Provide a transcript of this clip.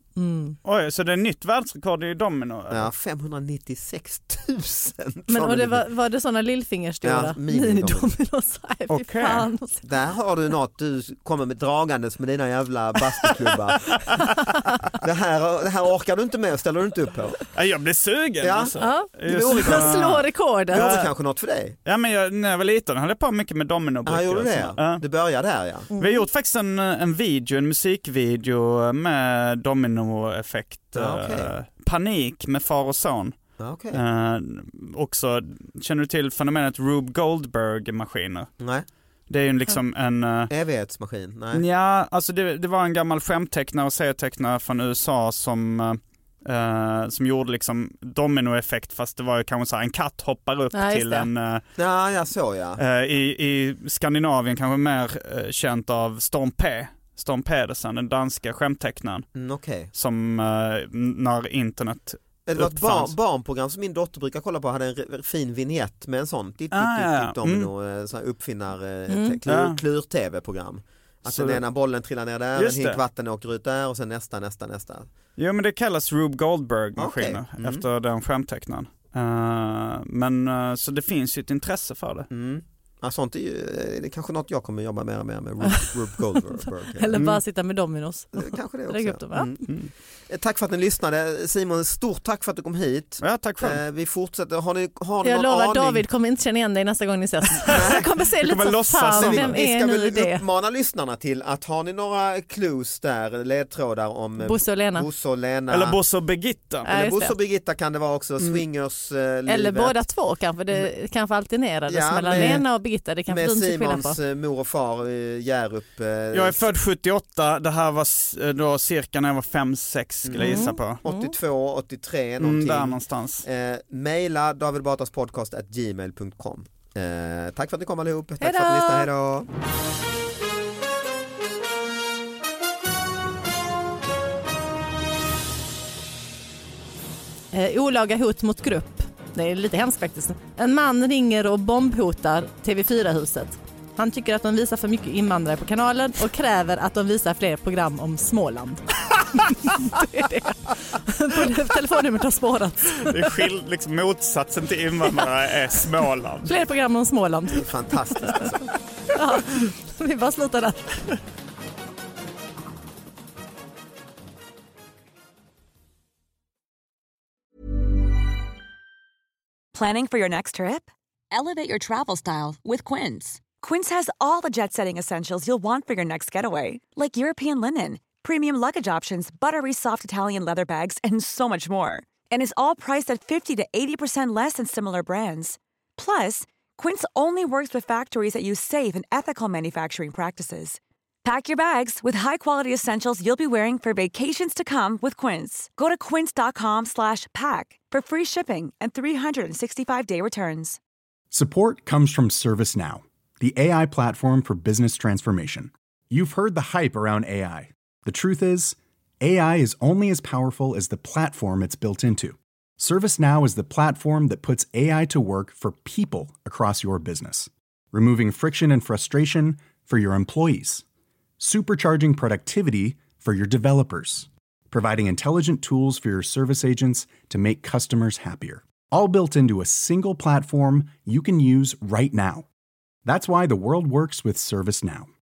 Oj, så det är nytt världsrekord i domino? Ja, 596 000! Men och det var, var det sådana lillfingerstora Ja, mini-dominos. Okej. fan. Där har du något, du kommer med dragandes med dina jävla bastuklubbar. det, här, det här orkar du inte med, ställer du inte upp på. Ja, jag blir sugen Ja. alltså. Ja. Just det. Slå Det rekordet. vore kanske något för dig. Ja men jag, när jag var liten höll jag på mycket med dominobrickor. Ja, gjorde det? sånt. Ja. Det börjar där ja. Vi har gjort faktiskt en, en video, en musikvideo med dominoeffekt. Ja, okej. eh, Panik med far och son. okej. Eh, också, känner du till fenomenet Rube Goldberg-maskiner? Nej, Det är ju liksom en... eh, evighetsmaskin. Nej. Ja, alltså det, det var en gammal skämttecknare och serietecknare från USA som, eh, eh, som gjorde liksom dominoeffekt fast det var ju kanske så här, en katt hoppar upp Ja, till det. en eh, Ja, jag så ja. Eh, I, I Skandinavien kanske mer eh, känt av Storm P. Storm Pedersen, den danska skämttecknaren. Mm, Okej. Som eh, när internet... Det var ett barn, Uppfanns. barnprogram som min dotter brukar kolla på, hade en fin vignett med en sån, ditt, Ah, ditt, ja. ditt domino, eh, så här uppfinnar, eh, Mm. klur, klur-tv-program. Att Så den ena bollen trillar ner där, en hink vatten åker ut där och sen nästa, nästa, nästa. Jo men det kallas Rube Goldberg-maskiner Okej. Mm. efter den skämttecknaren. Eh, men eh, så det finns ju ett intresse för det. Mm. Ja, sånt är ju, eh, det är kanske något jag kommer jobba mer och mer med, Rube, Rube Goldberg. Eller Mm. bara sitta med dominos. Eh, Kanske det Lägg upp också. dem, va? Mm. Mm. Eh, Tack för att ni lyssnade. Simon, stort tack för att du kom hit. Ja, tack själv. Eh, Vi fortsätter, har ni, har ni Jag någon lovar, aning? David kommer inte känna igen dig nästa gång ni ses. Jag kommer se lite kommer så fan, som- vi, vem vi är ska nu väl det? uppmana lyssnarna till att har ni några clues där, ledtrådar om Bosse och Lena. Bosse och Lena. Eller Bosse och Birgitta. Ja, Eller Bosse det. och Birgitta kan det vara också, swingers eh, Eller båda två kanske, det kanske alternerades Ja, mellan med- Lena och Birgitta, det kanske Med du inte skilja Simons på. eh, mor och far i Hjärup. eh, Jag är född 78, det här var eh, då cirka när jag var 5-6 skulle jag gissa på. 82, 83 Mm, någonting. där någonstans. Eh, maila davidbatraspodcast.gmail.com eh, Tack för att ni kom allihop. Tack Hejdå! för att ni lyssnade. Hejdå! Eh, olaga hot mot grupp. Det är lite hemskt faktiskt. En man ringer och bombhotar TV4-huset. Han tycker att de visar för mycket invandrare på kanalen och kräver att de visar fler program om Småland. det är det. På telefonnumret har spårats. Det är skill- liksom motsatsen till invandrare är Småland. Fler program om Småland. Det är fantastiskt alltså. Ja, vi bara slutar där. Planning for your next trip? Elevate your travel style with Quince. Quince has all the jet setting essentials you'll want for your next getaway, like European linen, premium luggage options, buttery soft Italian leather bags, and so much more. And is all priced at 50 to 80% less than similar brands. Plus, Quince only works with factories that use safe and ethical manufacturing practices. Pack your bags with high-quality essentials you'll be wearing for vacations to come with Quince. Go to quince.com slash pack for free shipping and 365-day returns. Support comes from ServiceNow, the AI platform for business transformation. You've heard the hype around AI. The truth is, AI is only as powerful as the platform it's built into. ServiceNow is the platform that puts AI to work for people across your business, removing friction and frustration for your employees, supercharging productivity for your developers, providing intelligent tools for your service agents to make customers happier. All built into a single platform you can use right now. That's why the world works with ServiceNow.